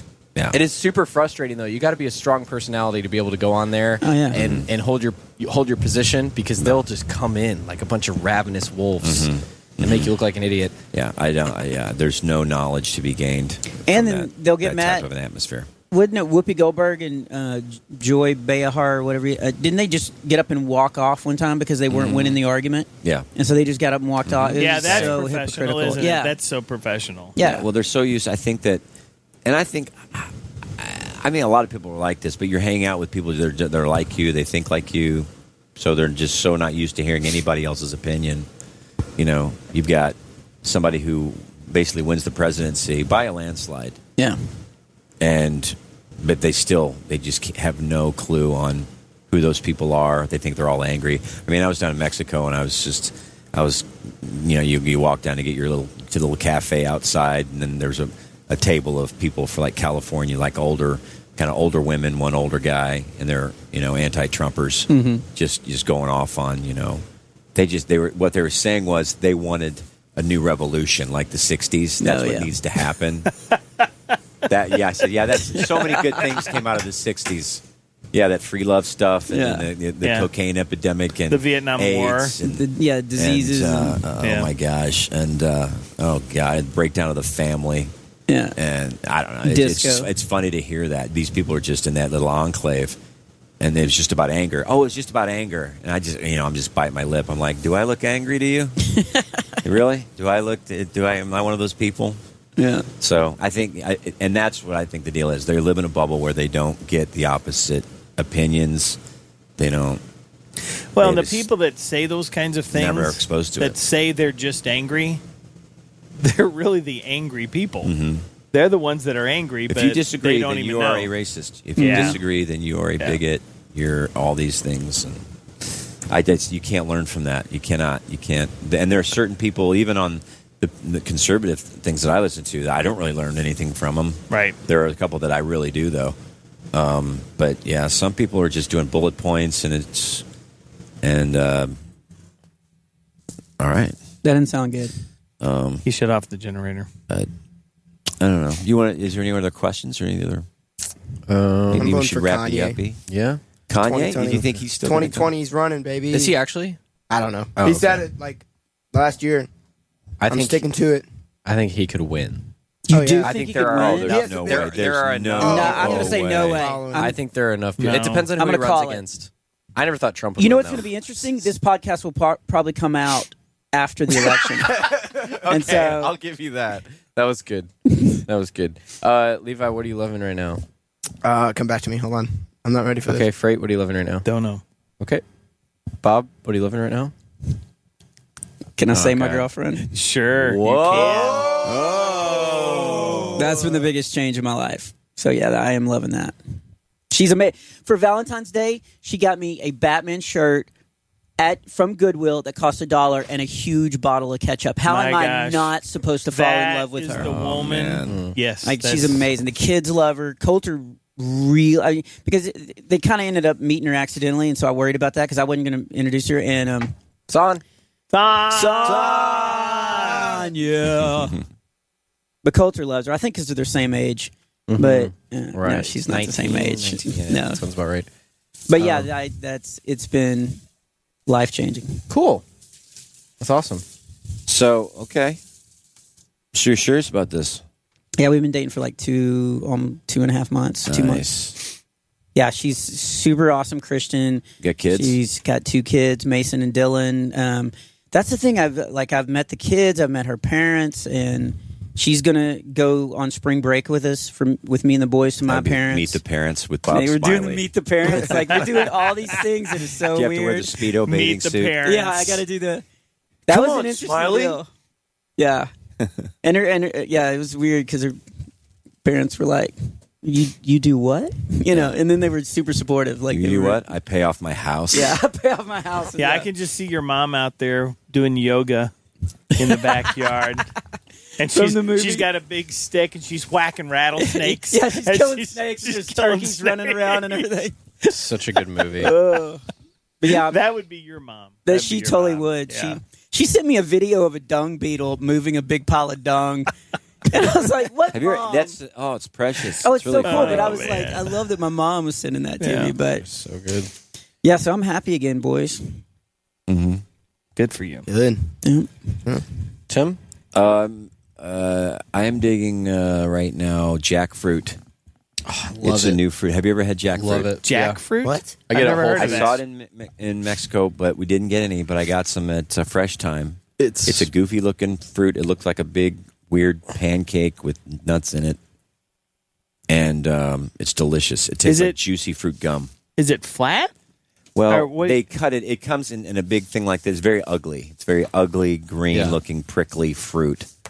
Yeah. It is super frustrating though. You got to be a strong personality to be able to go on there Oh, yeah. and and hold your you hold your position because they'll just come in like a bunch of ravenous wolves and Mm-hmm. make you look like an idiot. Yeah, I don't. I, yeah, there's no knowledge to be gained. And then they'll get that mad. type of an atmosphere. Wouldn't it Whoopi Goldberg and uh, J- Joy Behar or whatever? Uh, didn't they just get up and walk off one time because they weren't Mhm. winning the argument? Yeah. Mm-hmm. And so they just got up and walked off. It yeah, was that's so professional, hypocritical. isn't yeah. it? That's so professional. Well, they're so used. I think that, and I think, I mean, a lot of people are like this. But you're hanging out with people that are, that are like you. They think like you, so they're just so not used to hearing anybody else's opinion. You know, you've got somebody who basically wins the presidency by a landslide, yeah. and but they still they just ca- have no clue on who those people are. They think they're all angry. I mean, I was down in Mexico and I was just I was you know you you walk down to get your little to the little cafe outside and then there's a a table of people for like California like older kind of older women, one older guy and they're you know anti-Trumpers Mm-hmm. Mm-hmm. Mhm. just just going off on you know they just they were what they were saying was they wanted a new revolution like the 60s that's Oh, what yeah. needs to happen that yeah, I said yeah. That's so many good things came out of the '60s. Yeah, that free love stuff and Yeah. the, the, the Yeah. cocaine epidemic and The Vietnam AIDS War. and, The- yeah, diseases. And, and- uh, uh, yeah. Oh my gosh! And uh, oh god, breakdown of the family. Yeah, and I don't know. It's, it's, Disco. it's funny to hear that these people are just in that little enclave, and it was just about anger. Oh, it's just about anger, and I just you know I'm just biting my lip. I'm like, do I look angry to you? really? Do I look? Do I am I one of those people? Yeah. So I think, I, and that's what I think the deal is. They live in a bubble where they don't get the opposite opinions. They don't. Well, and they the just people that say those kinds of things never are exposed to that it. say they're just angry, they're really the angry people. Mhm. They're the ones that are angry. If but you disagree, they don't then even you are know. a racist. If you Yeah. disagree, then you are a Yeah. bigot. You're all these things, and I just you can't learn from that. You cannot. You can't. And there are certain people, even on the, the conservative things that I listen to, that I don't really learn anything from them. Right. There are a couple that I really do, though. Um, but yeah, some people are just doing bullet points, and it's and uh, all right. That didn't sound good. Um, he shut off the generator. I don't know. You want? Is there any other questions or any other? I'm Maybe we going should for wrap the Kanye. uppy. Yeah. Kanye. Do you think he's still gonna come? 2020's running, baby? Is he actually? I don't know. Oh, he okay. said it like last year. I I'm think sticking to it. I think he could win. You Oh, do yeah. I think think he there could are win? there- He has there- to there win. there are enough. No, I'm gonna say no way. way. I think there are enough. people. It No. depends on I'm who he gonna call runs it. against. I never thought Trump. would You know win, what's going to be interesting? This podcast will par- probably come out after the election. though. Okay, and so- I'll give you that. That was good. that was good. Uh, Levi, what are you loving right now? Uh, come back to me. Hold on. I'm not ready for Okay, this. Freight, what are you loving right now? Don't know. Okay. Bob, what are you loving right now? Can I say my Okay. girlfriend? Sure. Whoa. Oh. That's been the biggest change in my life. So yeah, I am loving that. She's amazing. For Valentine's Day, she got me a Batman shirt at from Goodwill that cost a dollar and a huge bottle of ketchup. How My am I gosh. not supposed to fall That in love with is her? Oh, the Oh, woman. Yes. Like that's- she's amazing. The kids love her. Coulter real I mean, because it- they kind of ended up meeting her accidentally, and so I worried about that because I wasn't going to introduce her. And um, it's on. Son. yeah. but Coulter loves her. I think because they're the same age. But uh, no, Mm-hmm. Right. she's not the same 19, age. 19, yeah, no, that sounds about right. But yeah, Um, I, that's it's been life changing. Cool. That's awesome. So okay. So you're serious about this? Yeah, we've been dating for like two, um, two and a half months, two Nice. months. Yeah, she's super awesome Christian. Got kids? She's got two kids, Mason and Dylan. Um, that's the thing. I've like I've met the kids, I've met her parents, and she's gonna go on spring break with us from with me and the boys to my That'd be parents. Meet the parents with Bob they were doing the Smiley. meet the parents. Like we're doing all these things that are so Do you have to wear weird. the Speedo bathing suit? Yeah, I gotta do the. That Come was on, an interesting Smiley. deal. Yeah, and her and her, yeah, it was weird because her parents were like, "You you do what?" You know, and then they were super supportive. Like, You they know were- what? I pay off my house. Yeah, I pay off my house. Yeah, I can just see your mom out there doing yoga in the backyard. And From she's, the movie. she's got a big stick and she's whacking rattlesnakes. yeah, she's And killing she's- snakes. she's There's killing turkeys running around and snakes. everything. Such a good movie. Ugh. but yeah, that would be your mom. that That'd be she your totally mom. would. Yeah. She she sent me a video of a dung beetle moving a big pile of dung. And I was like, what? Have you? mom? Ever, that's oh, it's precious. oh, it's, really so cool. fun. But I was like, I love that my mom was sending that to Yeah. me. But so good. Yeah, so I'm happy again, boys. Mm-hmm. Good for you. Good. Tim? Um, uh, I am digging uh, right now jackfruit. love it's it. a new fruit. Have you ever had jackfruit? Love it. Jackfruit? Yeah. What? I get a whole I thing. saw it in Me- in Mexico, but we didn't get any. But I got some at uh, Fresh Time. It's it's a goofy looking fruit. It looks like a big weird pancake with nuts in it, and um, it's delicious. It Is tastes like it- juicy fruit gum. Is it flat? Or Well, what- they cut it. It comes in, in a big thing like this. It's very ugly. It's very ugly, green-looking, prickly fruit.